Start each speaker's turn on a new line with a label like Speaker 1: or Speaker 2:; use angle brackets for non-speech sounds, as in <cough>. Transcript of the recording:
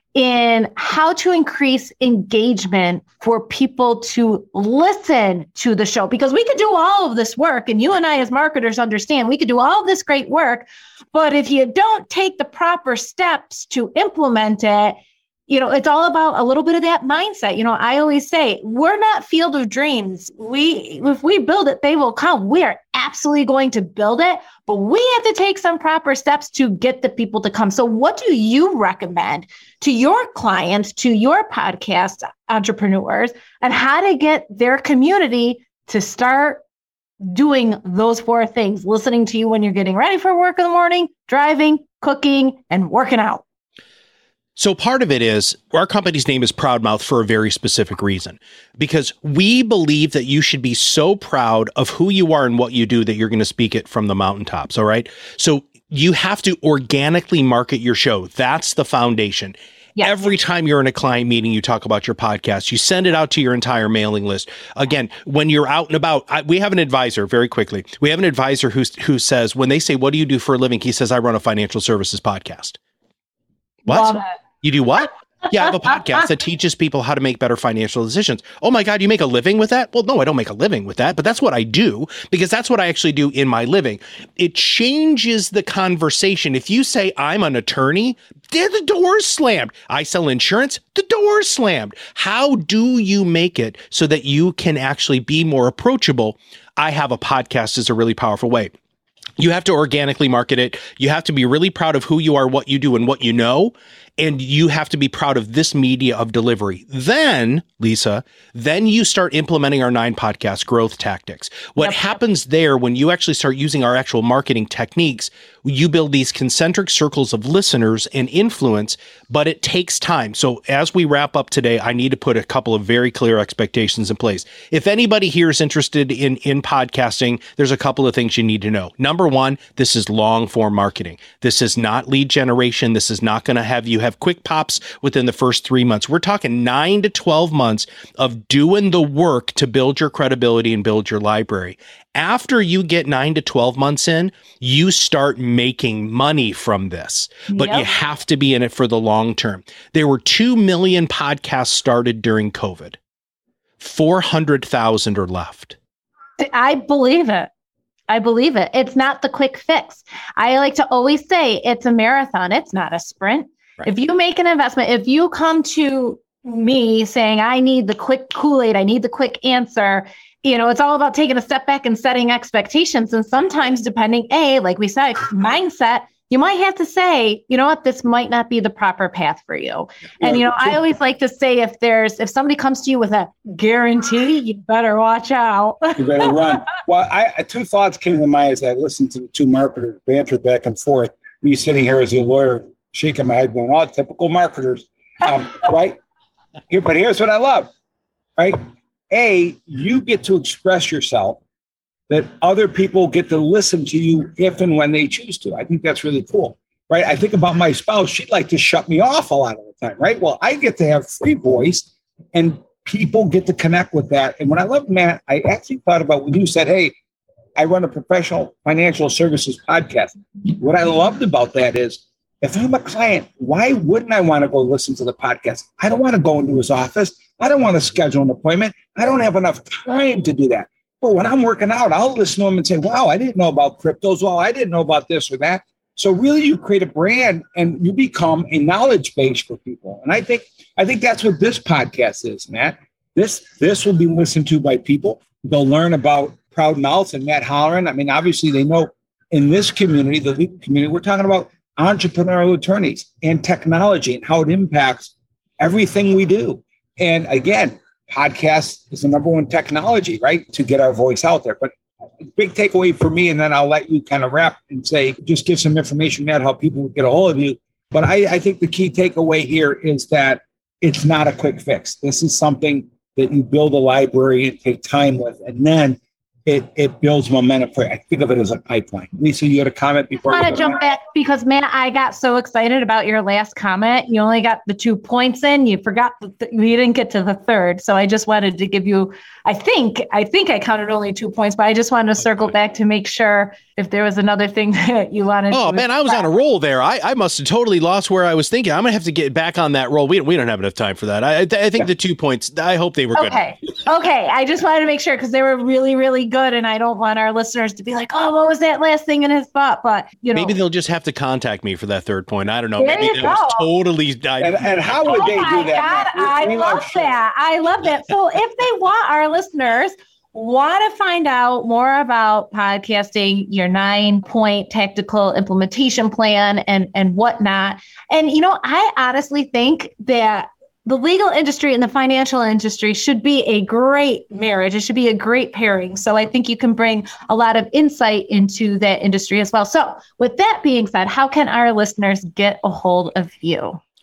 Speaker 1: in how to increase engagement for people to listen to the show? Because we could do all of this work, and you and I, as marketers, understand we could do all this great work. But if you don't take the proper steps to implement it, you know, it's all about a little bit of that mindset. You know, I always say we're not field of dreams. We, if we build it, they will come. We are absolutely going to build it, but we have to take some proper steps to get the people to come. So, what do you recommend to your clients, to your podcast entrepreneurs, and how to get their community to start doing those four things listening to you when you're getting ready for work in the morning, driving, cooking, and working out?
Speaker 2: So part of it is our company's name is Proudmouth for a very specific reason because we believe that you should be so proud of who you are and what you do that you're going to speak it from the mountaintops. All right. So you have to organically market your show. That's the foundation. Yes. Every time you're in a client meeting, you talk about your podcast. You send it out to your entire mailing list. Again, when you're out and about, I, we have an advisor. Very quickly, we have an advisor who who says when they say, "What do you do for a living?" He says, "I run a financial services podcast." What? You do what? Yeah, I have a podcast that teaches people how to make better financial decisions. Oh my God, you make a living with that? Well, no, I don't make a living with that, but that's what I do because that's what I actually do in my living. It changes the conversation. If you say I'm an attorney, the door's slammed. I sell insurance, the door's slammed. How do you make it so that you can actually be more approachable? I have a podcast is a really powerful way. You have to organically market it. You have to be really proud of who you are, what you do, and what you know and you have to be proud of this media of delivery. Then, Lisa, then you start implementing our nine podcast growth tactics. What yep. happens there when you actually start using our actual marketing techniques, you build these concentric circles of listeners and influence, but it takes time. So as we wrap up today, I need to put a couple of very clear expectations in place. If anybody here is interested in in podcasting, there's a couple of things you need to know. Number 1, this is long form marketing. This is not lead generation. This is not going to have you have have quick pops within the first three months. We're talking nine to 12 months of doing the work to build your credibility and build your library. After you get nine to 12 months in, you start making money from this, but yep. you have to be in it for the long term. There were 2 million podcasts started during COVID, 400,000 are left.
Speaker 1: I believe it. I believe it. It's not the quick fix. I like to always say it's a marathon, it's not a sprint. Right. If you make an investment, if you come to me saying, I need the quick Kool Aid, I need the quick answer, you know, it's all about taking a step back and setting expectations. And sometimes, depending, A, like we said, mindset, you might have to say, you know what, this might not be the proper path for you. And, you know, I always like to say if there's, if somebody comes to you with a guarantee, you better watch out. <laughs>
Speaker 3: you better run. Well, I, two thoughts came to mind as I listened to the two marketers banter back and forth. Me sitting here as a lawyer shaking my head, going, "Oh, typical marketers." Um, <laughs> right here, but here's what I love. Right, a you get to express yourself. That other people get to listen to you if and when they choose to. I think that's really cool. Right. I think about my spouse. She'd like to shut me off a lot of the time. Right. Well, I get to have free voice and people get to connect with that. And when I love Matt, I actually thought about when you said, Hey, I run a professional financial services podcast. What I loved about that is if I'm a client, why wouldn't I want to go listen to the podcast? I don't want to go into his office. I don't want to schedule an appointment. I don't have enough time to do that. But when I'm working out, I'll listen to him and say, wow, I didn't know about cryptos. Well, I didn't know about this or that. So really you create a brand and you become a knowledge base for people. And I think I think that's what this podcast is, Matt. This this will be listened to by people. They'll learn about Proudmouth and Matt Halloran. I mean, obviously they know in this community, the community, we're talking about entrepreneurial attorneys and technology and how it impacts everything we do. And again, podcast is the number one technology, right, to get our voice out there. But big takeaway for me, and then I'll let you kind of wrap and say, just give some information about how people get a hold of you. But I, I think the key takeaway here is that it's not a quick fix. This is something that you build a library and take time with, and then it it builds momentum for. I think of it as a pipeline. Lisa, you had a comment before.
Speaker 1: I want to jump back because man, I got so excited about your last comment. You only got the two points in. You forgot the th- you didn't get to the third. So I just wanted to give you. I think I think I counted only two points, but I just wanted to circle back to make sure if there was another thing <laughs> that you wanted.
Speaker 2: Oh man, I was on a roll there. I, I must have totally lost where I was thinking. I'm gonna have to get back on that roll. We we don't have enough time for that. I I think the two points. I hope they were
Speaker 1: okay. good. Okay, okay. I just wanted to make sure because they were really really good. And I don't want our listeners to be like, oh, what was that last thing in his thought? But, you know.
Speaker 2: Maybe they'll just have to contact me for that third point. I don't know. Maybe it was totally.
Speaker 3: I, and, and, how would oh they do oh that?
Speaker 1: God, I love that. I love that. So <laughs> if they want our listeners, want to find out more about podcasting, your nine point tactical implementation plan and, and whatnot. And, you know, I honestly think that the legal industry and the financial industry should be a great marriage. It should be a great pairing. So I think you can bring a lot of insight into that industry as well. So, with that being said, how can our listeners get a hold of you?